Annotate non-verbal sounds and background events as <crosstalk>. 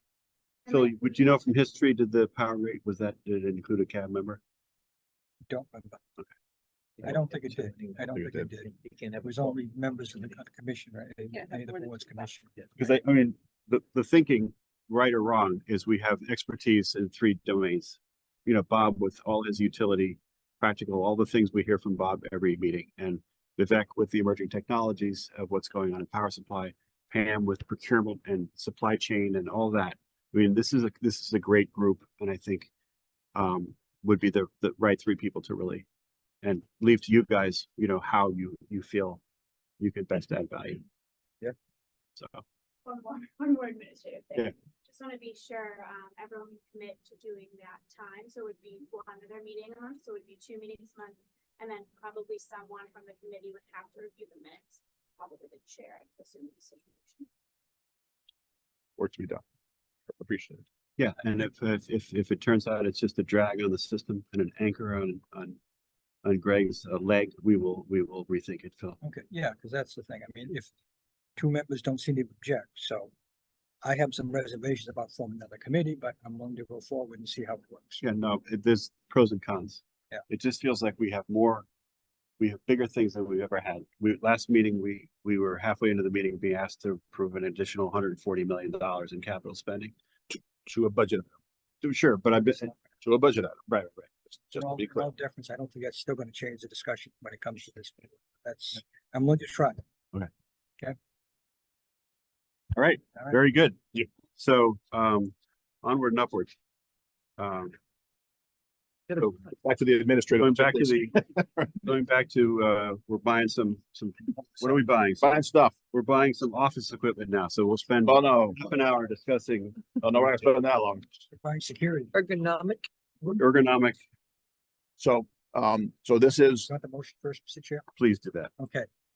Phil, would you know from history, did the power rate, was that, did it include a cab member? Don't remember. I don't think it did. I don't think it did. It was only members of the co- commission, right? Any- Yeah, Any of more the than boards two thousand. commission. Because I, I mean, the, the thinking, right or wrong, is we have expertise in three domains. You know, Bob with all his utility, practical, all the things we hear from Bob every meeting, and Vivek with the emerging technologies of what's going on in power supply, Pam with procurement and supply chain and all that. I mean, this is a, this is a great group, and I think um, would be the, the right three people to really, and leave to you guys, you know, how you, you feel you could best add value. Yeah. So. One more, <laughs> one more administrative Yeah. thing. Just wanna be sure, um, everyone can commit to doing that time, so it'd be one other meeting a month, so it'd be two meetings a month. And then probably someone from the committee would have to review the minutes, probably the chair, assuming the situation. Work to be done. Appreciate it. Yeah, and if, if, if, if it turns out it's just a drag on the system and an anchor on, on, on Greg's uh, leg, we will, we will rethink it, Phil. Okay, yeah, because that's the thing. I mean, if two members don't seem to object, so I have some reservations about forming another committee, but I'm willing to go forward and see how it works. Yeah, no, it- there's pros and cons. Yeah. It just feels like we have more, we have bigger things than we've ever had. We, last meeting, we, we were halfway into the meeting, being asked to approve an additional hundred and forty million dollars in capital spending. To a budget, Sure, but I've been, right, to a budget item, right, right. In just to all, be in clear. all deference, I don't think that's still gonna change the discussion when it comes to this. That's, I'm willing to try. All right, All right. very good. Yeah. So, um, onward and upward. Um, so- Oh, Back to the administrative. Going back to please. the, <laughs> going back to, uh, we're buying some, some, what are we buying? Fine stuff. We're buying some office equipment now, so we'll spend Oh, no. half an hour discussing Oh, no, we're not spending that long. Find security. Ergonomic. ergonomic. So, um, so this is Got the motion first, Mr. Chair? Please do that. Okay,